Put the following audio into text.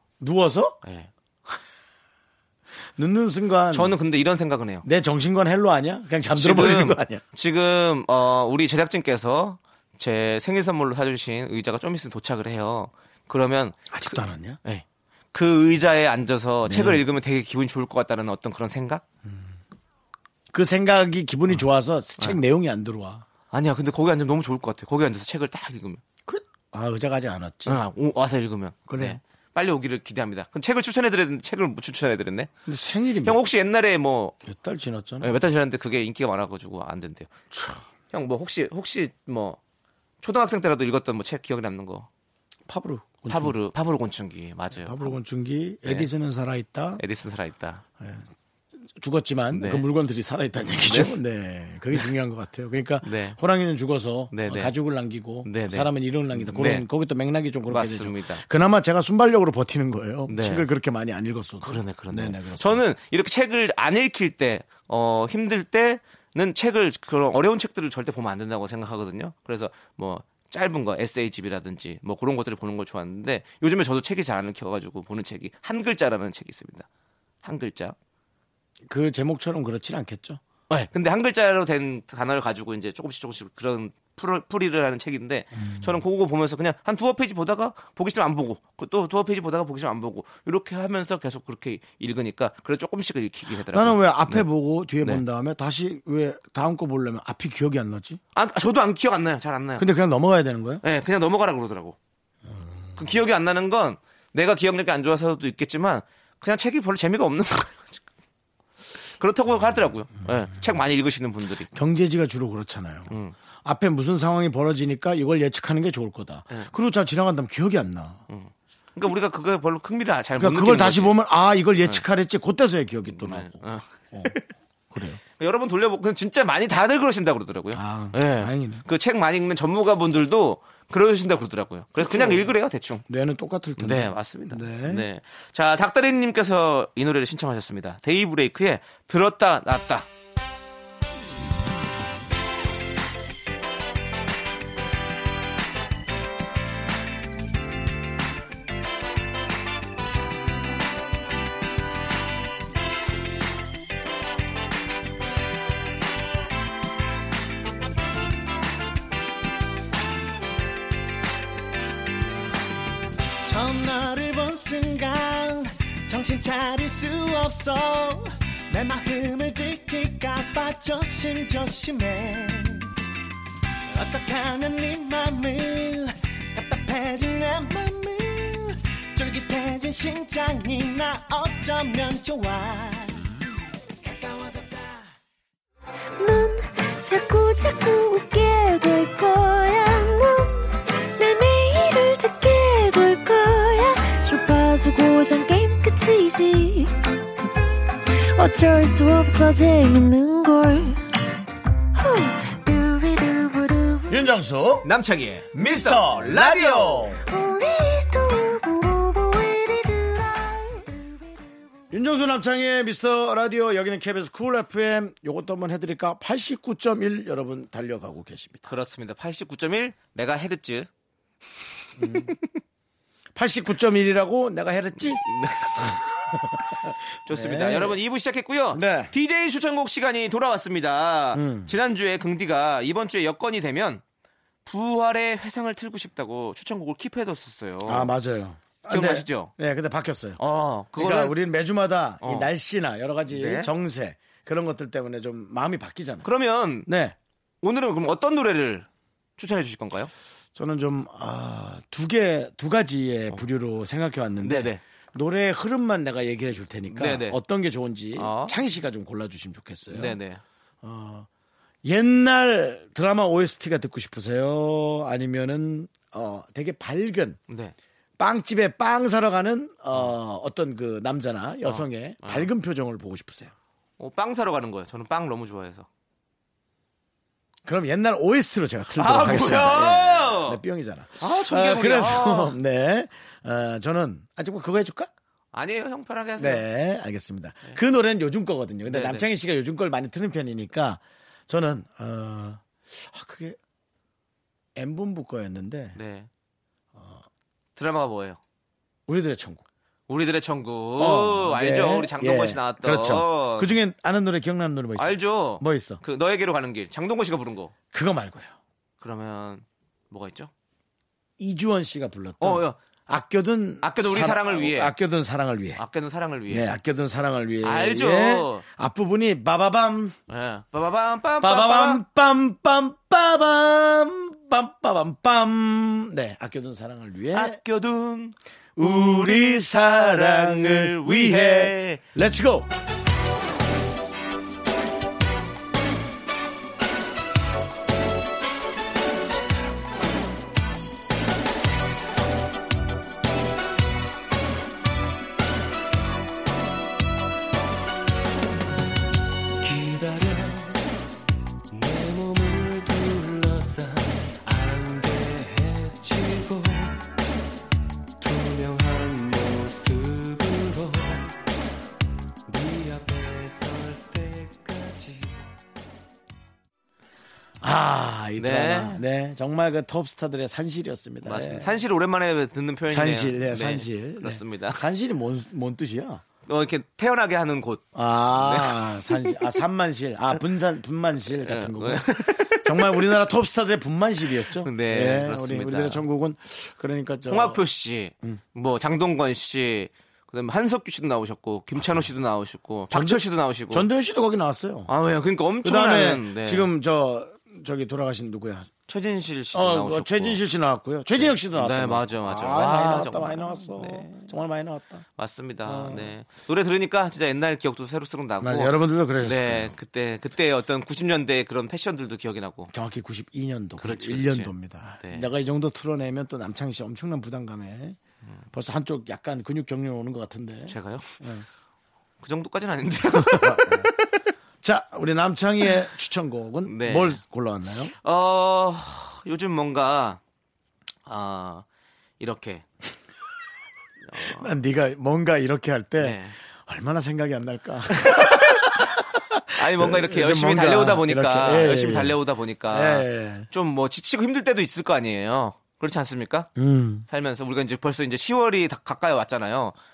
누워서 예. 눕는 순간 저는 근데 이런 생각은 해요. 내 정신관 헬로 아니야? 그냥 잠들어 버리는 거 아니야? 지금 어, 우리 제작진께서 제 생일 선물로 사주신 의자가 좀 있으면 도착을 해요. 그러면 아직도 안 왔냐? 네. 그 의자에 앉아서 네. 책을 읽으면 되게 기분이 좋을 것 같다는 어떤 그런 생각? 그 생각이 기분이 좋아서 책 내용이 안 들어와. 아니야. 근데 거기 앉으면 너무 좋을 것 같아. 거기 앉아서 책을 딱 읽으면. 그 아 의자가지 않았지. 아, 오, 와서 읽으면. 네. 그래. 빨리 오기를 기대합니다. 그럼 책을 추천해드렸는데 책을 못 추천해드렸네. 근데 생일이 형 혹시 옛날에 뭐 몇 달 지났잖아. 몇 달 지났는데 그게 인기가 많아가지고 안 된대요. 형 뭐 혹시 혹시 뭐 초등학생 때라도 읽었던 뭐 책 기억에 남는 거 파브르. 곤충. 파브르 파브르 곤충기 맞아요. 파브르 곤충기. 에디슨은 살아있다. 에디슨 살아있다. 죽었지만 네. 그 물건들이 살아있다는 얘기죠. 네. 그게 중요한 것 같아요. 그러니까 네. 호랑이는 죽어서 네, 어, 네. 가죽을 남기고 네, 네. 사람은 이론을 남긴다. 그런 네. 거기 또 맥락이 좀 그렇게 맞습니다. 되죠. 그나마 제가 순발력으로 버티는 거예요. 네. 책을 그렇게 많이 안 읽었어도. 그러네 그러네. 네네, 그렇습니다. 저는 이렇게 책을 안 읽힐 때 어, 힘들 때는 책을 그런 어려운 책들을 절대 보면 안 된다고 생각하거든요. 그래서 뭐 짧은 거 에세이집이라든지 뭐 그런 것들을 보는 걸 좋아하는데 요즘에 저도 책이 잘 안 읽혀가지고 보는 책이 한 글자라는 책이 있습니다. 한 글자. 그 제목처럼 그렇진 않겠죠. 네. 근데 한 글자로 된 단어를 가지고 이제 조금씩 조금씩 그런 풀- 풀이를 하는 책인데 음. 저는 그거 보면서 그냥 한 두어 페이지 보다가 보기 싫으면 안 보고 그또 두어 페이지 보다가 보기 싫으면 안 보고 이렇게 하면서 계속 그렇게 읽으니까 그래 조금씩 읽히게 되더라고요. 나는 왜 앞에 네. 보고 뒤에 네. 본 다음에 다시 왜 다음 거 보려면 앞이 기억이 안 나지? 안- 아, 저도 안 기억 안 나요. 잘 안 나요. 근데 그냥 넘어가야 되는 거예요? 예, 그냥 넘어가라 그러더라고. 음. 그 기억이 안 나는 건 내가 기억력이 안 좋아서도 있겠지만 그냥 책이 별로 재미가 없는 거예요. 지금. 그렇다고 하더라고요. 음. 예, 책 많이 읽으시는 분들이. 경제지가 주로 그렇잖아요. 음. 앞에 무슨 상황이 벌어지니까 이걸 예측하는 게 좋을 거다. 네. 그리고 잘 지나간다면 기억이 안 나. 그러니까 우리가 그거에 별로 흥미를 잘못 그러니까 느끼는 그걸 다시 거지. 보면 아 이걸 예측하랬지 그때서야 기억이 또 네, 나고 어. 그래요. 여러분 돌려보 그 진짜 많이 다들 그러신다 그러더라고요. 아 예. 다행이네. 그 책 많이 읽는 전문가분들도 그러신다 그러더라고요. 그래서 그냥 읽으래요, 대충. 뇌는 똑같을 텐데. 네, 맞습니다. 네. 네. 자, 닭다리님께서 이 노래를 신청하셨습니다. 데이브레이크의 들었다 놨다. 처음 너를 본 순간 정신 차릴 수 없어 내 마음을 들킬까봐 조심조심해 어떻게 하면 네 맘을 답답해진 내 맘을 쫄깃해진 심장이 나 어쩌면 좋아 넌 자꾸 자꾸 웃게 될 거야. 넌내 매일을 듣게 될 거야. 주파수 고정 게임 끝이지. 어쩔 수 없어 재밌는 걸. 후. 두비두부두. 윤정수 남창희의 미스터 라디오. 우리 두부부부 우리들아. 윤정수 남창의 미스터 라디오 여기는 KBS 쿨 FM 요것도 한번 해드릴까? 89.1 여러분 달려가고 계십니다. 그렇습니다. 89.1 메가헤르츠. 89.1이라고 내가 해랬지? 음. 좋습니다. 네. 여러분 2부 시작했고요. 네. 음. DJ 추천곡 시간이 돌아왔습니다. 지난주에 긍디가 이번 주에 여건이 되면 부활의 회상을 틀고 싶다고 추천곡을 킵해뒀었어요. 아 맞아요. 아, 기억나시죠? 네, 근데 바뀌었어요. 어, 그거는 그러니까 우리는 매주마다 이 어. 날씨나 여러 가지 네. 정세 그런 것들 때문에 좀 마음이 바뀌잖아요. 그러면 네. 오늘은 그럼 어떤 노래를 추천해 주실 건가요? 저는 좀, 아, 두 개, 두 가지의 부류로 생각해 왔는데. 어. 네네. 노래의 흐름만 내가 얘기해 줄 테니까. 네네. 어떤 게 좋은지 어. 창희 씨가 좀 골라주시면 좋겠어요. 네네. 옛날 드라마 OST가 듣고 싶으세요? 아니면은, 어, 되게 밝은 네. 빵집에 빵 사러 가는, 어, 어떤 그 남자나 여성의 밝은 표정을 보고 싶으세요? 어, 빵 사러 가는 거예요. 저는 빵 너무 좋아해서. 그럼 옛날 OST로 제가 틀도록 아, 하겠습니다. 뭐야! 네, 뿅이잖아. 아, 청개구리야. 아. 그래서, 네. 어, 저는, 아, 좀 그거 해줄까? 아니에요, 형 편하게 하세요. 네, 알겠습니다. 그 노래는 요즘 거거든요. 근데 네, 남창희 씨가 요즘 걸 많이 트는 편이니까 저는 어, 아 그게 엠본부 거였는데 네. 드라마가 뭐예요? 우리들의 천국. 우리들의 천국. 어, 알죠? 네. 우리 장동건 예, 씨 나왔던. 그렇죠. 그 중에 아는 노래 기억나는 노래 뭐 있어요? 알죠? 뭐 있어? 그 너에게로 가는 길. 장동건 씨가 부른 거. 그거 말고요. 그러면 뭐가 있죠? 이주원 씨가 불렀던 어, 야. 아껴둔 아껴둔 우리 사랑을 위해. 아껴둔 사랑을 위해. 아껴둔 사랑을 위해. 네, 아껴둔 사랑을 위해. 알죠. 앞부분이 바바밤 예. 빠바밤 빰빰빰. 빠바밤 빰빰 빠밤 빰빠밤빰. 네, 아껴둔 사랑을 위해 아껴둔 우리 사랑을 위해 렛츠고 기다려 내 몸을 둘러싼 안개 헤치고 투명한 모습으로 네 앞에 설 때까지 아, 이 네. 드라마. 네. 정말 그 톱스타들의 산실이었습니다. 맞습니다. 네. 산실 오랜만에 듣는 표현이네요. 산실, 네, 네, 산실. 네. 그렇습니다. 산실이 뭔, 뭔 뜻이야? 어, 이렇게 태어나게 하는 곳. 아, 산실, 아, 산만실, 아, 분산, 분만실 같은 거고. 네. 정말 우리나라 톱스타들의 분만실이었죠. 네, 그렇습니다. 우리, 우리나라 전국은 그러니까 저 홍학표 씨, 음. 뭐 장동건 씨, 그다음에 한석규 씨도 나오셨고 김찬호 씨도 나오셨고 박철 씨도 나오시고. 전도현 씨도 거기 나왔어요. 아, 왜요? 그러니까 그다음에 엄청난 네. 지금 저 저기 돌아가신 누구야? 최진실 씨도 어, 나오셨고. 그 최진실 씨 나왔고요. 최진혁 씨도 나왔고. 네, 맞아, 맞아. 아, 와, 많이 나왔다, 정말. 많이 나왔어. 네. 정말 많이 나왔다. 맞습니다. 네. 노래 들으니까 진짜 옛날 기억도 새록새록 나고. 어. 맞아, 여러분들도 그러셨을 뭐, 네, 그때 그때 어떤 90년대 그런 패션들도 기억이 나고. 정확히 92년도, 그렇지, 91년도입니다. 그렇지. 네. 내가 이 정도 틀어내면 또 남창희 씨 엄청난 부담감에 벌써 한쪽 약간 근육 경련 오는 것 같은데. 제가요? 네. 그 정도까지는 아닌데요. 자, 우리 남창희의 추천곡은 네. 뭘 골라왔나요? 어, 요즘 뭔가 아, 이렇게 난 네가 뭔가 이렇게 할 때 네. 얼마나 생각이 안 날까. 아니 뭔가 이렇게 네, 요즘 열심히 뭔가 달려오다 보니까 이렇게, 예, 예, 열심히 예. 달려오다 보니까 예. 좀 뭐 지치고 힘들 때도 있을 거 아니에요. 그렇지 않습니까? 음. 살면서 우리가 이제 벌써 이제 10월이 다 가까이 왔잖아요.